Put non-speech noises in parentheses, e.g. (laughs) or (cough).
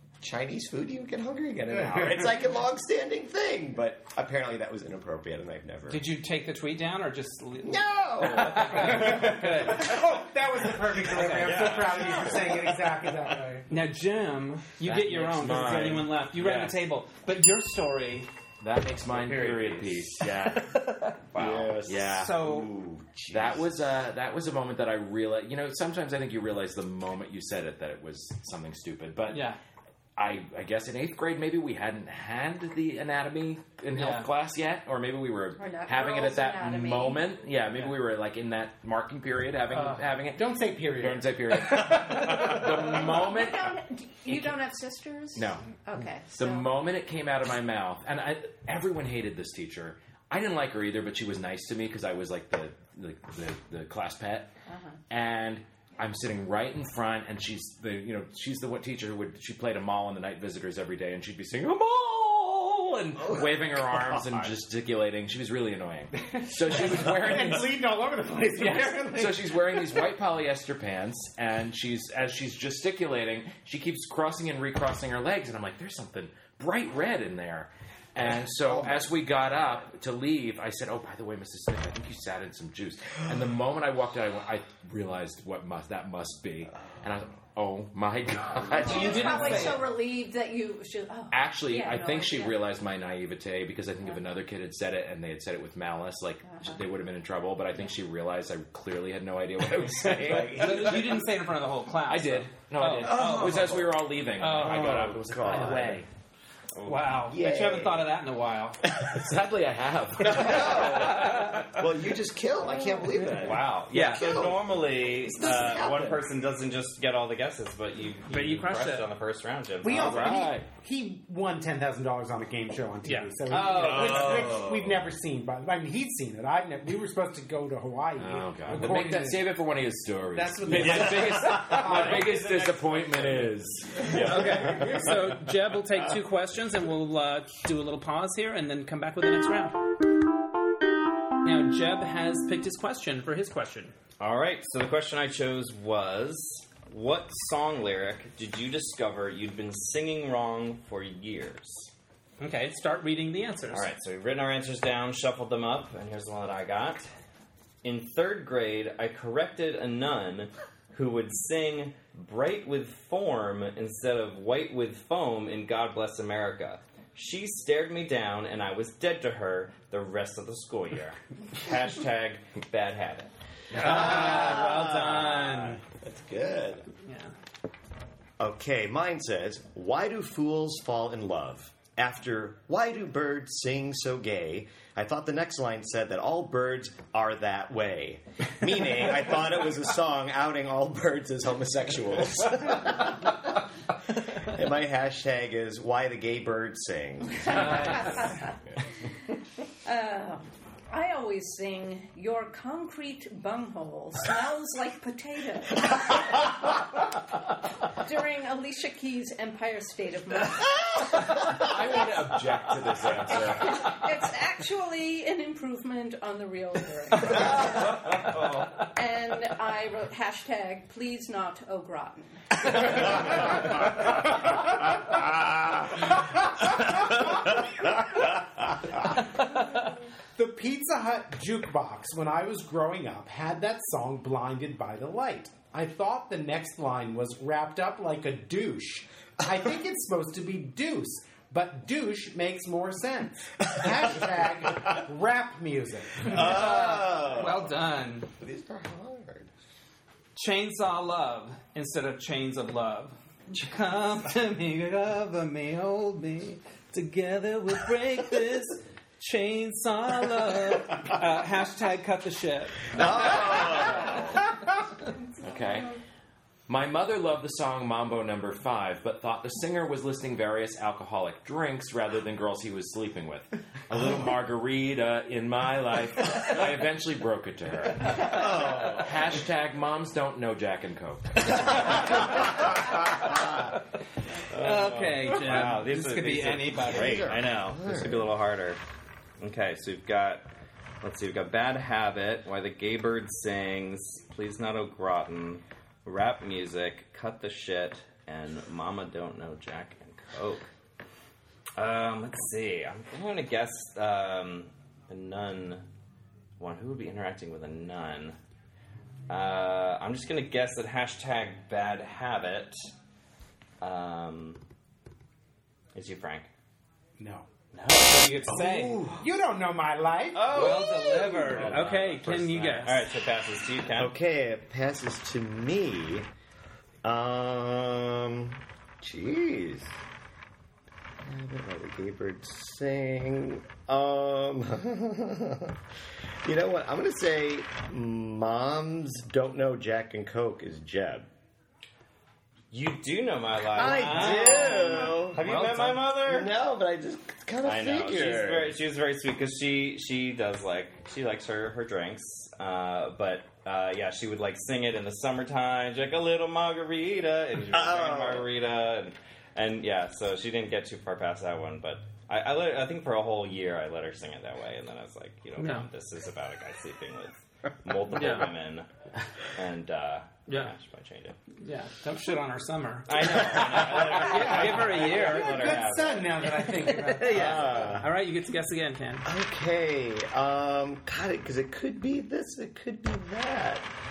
Chinese food, you get hungry again in an hour. It's like a long-standing thing, but apparently that was inappropriate, and I've never. Did you take the tweet down or just? no. (laughs) Good. Oh, that was the perfect delivery. I'm so proud of you for saying it exactly that way. Now, Jim, you That get your makes own. There's mine. anyone left. You ran Yes. the table, but your story. That makes mine Period period piece. (laughs) Yeah. Yes. Yeah. So Ooh. That was uh, that was a moment that I realized. You know, sometimes I think you realize the moment you said it that it was something stupid. But yeah, I, I guess in eighth grade, maybe we hadn't had the anatomy in health Yeah. class yet, or maybe we were Or not having it girls' at that anatomy. moment. Yeah, maybe Yeah. we were like in that marking period having Uh, having it. Don't say period. Don't say period. (laughs) the moment, You don't, you don't have sisters? no, Okay. the so- moment it came out of my mouth, and I, everyone hated this teacher. I didn't like her either, but she was nice to me because I was like the the, the, the class pet. Uh-huh. And I'm sitting right in front, and she's the you know she's the what teacher who would she played Amahl and the Night Visitors every day, and she'd be singing a mall and oh waving her arms and gesticulating. She was really annoying. (laughs) So she was wearing and bleeding all over the place. Yes. So she's wearing these white polyester pants, and she's as she's gesticulating, she keeps crossing and recrossing her legs, and I'm like, "There's something bright red in there." And so as we got up to leave, I said, "Oh, by the way, Mrs. Smith, I think you sat in some juice." And the moment I walked out, I, went- I realized what must that must be, and I was, "Oh my (laughs) god!" She you was didn't probably so it. relieved that you should. Oh, Actually, Yeah, I no, think she yeah. realized my naivete because I think if another kid had said it and they had said it with malice, like Uh-huh. they would have been in trouble. But I think she realized I clearly had no idea what I was (laughs) saying. You didn't say it in front of the whole class. I did. No, Oh. I did. Oh. It was as we were all leaving. I got up. It was like, by the way. Wow, but Yay. you haven't thought of that in a while. (laughs) Sadly, I have. (laughs) well, you just killed. I can't believe that. Wow. Yeah. So normally, uh, one person doesn't just get all the guesses, but you, But you crushed it. on the first round, Jim. We All also, right. he, he won ten thousand dollars on a game show on TV. Yeah. So Oh. which, which we've never seen. But I mean, he's seen it. I never, we were supposed to go to Hawaii. Oh god! But make that to- save it for one of his stories. That's what (laughs) my they- biggest, my biggest disappointment is. Okay, so Jeb will take two questions, and we'll uh, do a little pause here, and then come back with the next round. Now, Jeb has picked his question for his question. All right. So the question I chose was, what song lyric did you discover you'd been singing wrong for years? Okay, start reading the answers. All right. So we've written our answers down, shuffled them up, and here's the one that I got. In third grade, I corrected a nun who would sing "Bright with Form" instead of "White with Foam" in "God Bless America." She stared me down, and I was dead to her the rest of the school year. (laughs) Hashtag bad habit. (laughs) Ah, well done. That's good. Yeah. Okay, mine says, Why do fools fall in love? After, Why do birds sing so gay? I thought the next line said that all birds are that way. (laughs) Meaning, I thought it was a song outing all birds as homosexuals. (laughs) and my hashtag is, Why the gay birds sing. (laughs) Uh, I always sing, Your concrete bunghole smells like potato. (laughs) During Alicia Keys' Empire State of Mind. (laughs) I want to object to this answer. (laughs) It's actually an improvement on the real lyric. Oh. and I wrote hashtag, please not au gratin. The Pizza Hut jukebox, when I was growing up, had that song Blinded by the Light. I thought the next line was wrapped up like a douche. I think it's supposed to be deuce, but douche makes more sense. Hashtag rap music. Oh. Well done. These are hard. Chainsaw love instead of chains of love. Come to me, cover me, hold me. Together we'll break this chainsaw love. Uh, hashtag cut the shit. (laughs) Okay. My mother loved the song Mambo Number Five, but thought the singer was listing various alcoholic drinks rather than girls he was sleeping with. A little margarita in my life. I eventually broke it to her. Hashtag moms don't know Jack and Coke. Okay, Jim. Wow, these this could be anybody. Great, I know. This could be a little harder. Okay, so we've got, let's see, we've got Bad Habit, Why the Gay Bird Sings, Please Not Au Gratin, Rap Music, Cut the Shit, and Mama Don't Know Jack and Coke. Um, let's see. I'm, I'm going to guess um, a nun one. Who would be interacting with a nun? Uh, I'm just going to guess that hashtag Bad Habit um, is you, Frank. No. No, what do you get to say? You don't know my life. Well delivered. Well. Okay, First can you guess? All right, so it passes to you, Ken. Okay, it passes to me. Um, jeez. Habit, Why the gay birds sing. Um, (laughs) you know what? I'm gonna say moms don't know Jack and Coke is Jeb. You do know my life. I do. Have you Well met my done. mother? No, but I just kind of I know. figured. She's very, she was very sweet because she she does like she likes her her drinks, uh, but uh, yeah, she would like sing it in the summertime, like a little margarita, and she was Oh. margarita, and, and yeah, so she didn't get too far past that one, but. I, I, let, I think for a whole year I let her sing it that way, and then I was like, you know, No. This is about a guy sleeping with multiple Yeah. women, and uh, Yeah. she might change it. Yeah, don't shit on her summer. I know. I know. (laughs) Give her a year. You're Let her good it. son now that I think about it. (laughs) Ah. All right, you get to guess again, Ken. Okay, um, got it, because it could be this, it could be that.